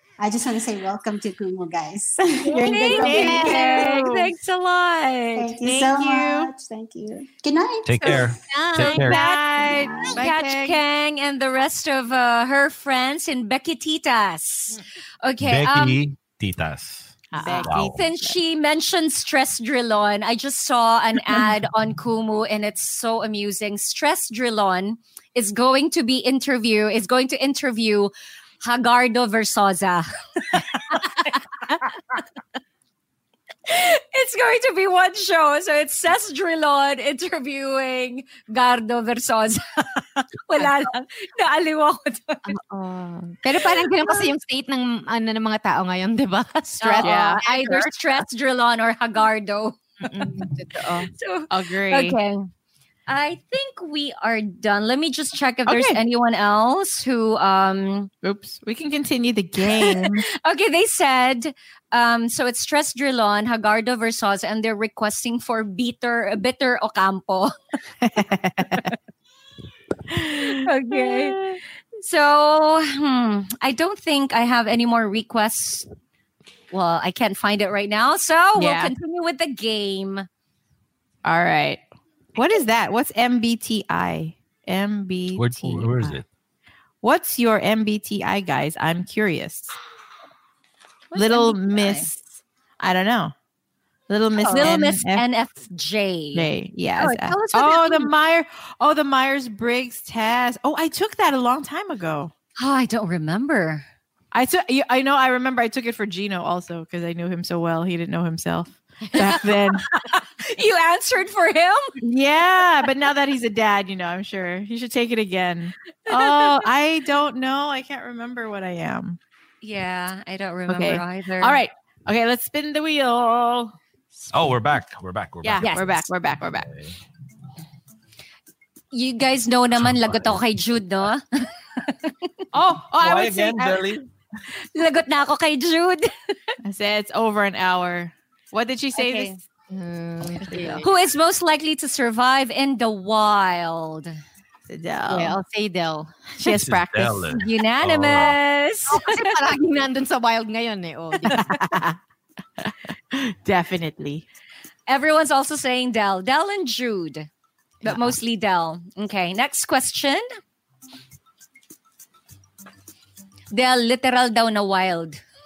I just want to say welcome to Kumu, guys. Thank you. Thanks, Thanks a lot. Thank you so much. Thank you. Good night. Take care. Take care. Bye. Catch Kang and the rest of uh, her friends in Becky Titas. Okay. um, um, Becky Titas. Ah, Wow. Since she mentioned stress drill on, I just saw an ad on Kumu and it's so amusing. Stress drill on is going to be interview is going to interview Hagardo Versosa. it's going to be one show. So it's Cess Drillon interviewing Gardo Versosa. Wala lang. Naaliw ako doon. Pero parang ganun kasi yung state ng ano ng mga tao ngayon, di ba? Stress. Oo, either Stress Drillon or Hagardo. So, Agree. Okay. I think we are done. Let me just check if there's Okay. anyone else who um Oops. We can continue the game. okay, they said um so it's Stress Drillon, Hagardo Versosa, and they're requesting for bitter bitter Ocampo. Ah. okay. So hmm, I don't think I have any more requests. Well, I can't find it right now. So Yeah. we'll continue with the game. All right. What is that? What's MBTI? MBTI. Where, where is it? What's your MBTI, guys? I'm curious. Little Miss, I don't know. Oh. Little Miss, Little Miss NF- NFJ. J. Yeah. Oh, it's- tell us what Oh, that the Meyer. Oh, the Myers Briggs test. Oh, I took that a long time ago. Oh, I don't remember. I took. you- I know. I remember. I took it for Gino also because I knew him so well. He didn't know himself back then. you answered for him. Yeah, but now that he's a dad, you know, I'm sure he should take it again. Oh, I don't know. I can't remember what I am. Yeah, I don't remember okay. either. All right. Okay, let's spin the wheel. Oh, we're back. We're back. We're yeah, back. we're back. We're back. We're back. You guys know naman lagot ako kay Jude, no? Oh, oh, I Why would say again, I- Jelly? Lagot na ako kay Jude. I said it's over an hour. What did she say? Okay. This. Mm, yeah. Who is most likely to survive in the wild? Del. Yeah, I'll say Del. She has This is practice. Del, eh. Unanimous. Oh, kasi parang nandun sa wild ngayon eh. Oh, di ba? Definitely. Everyone's also saying Dell. Dell and Jude, but mostly Dell. Okay, next question. Dell, literal daw na wild.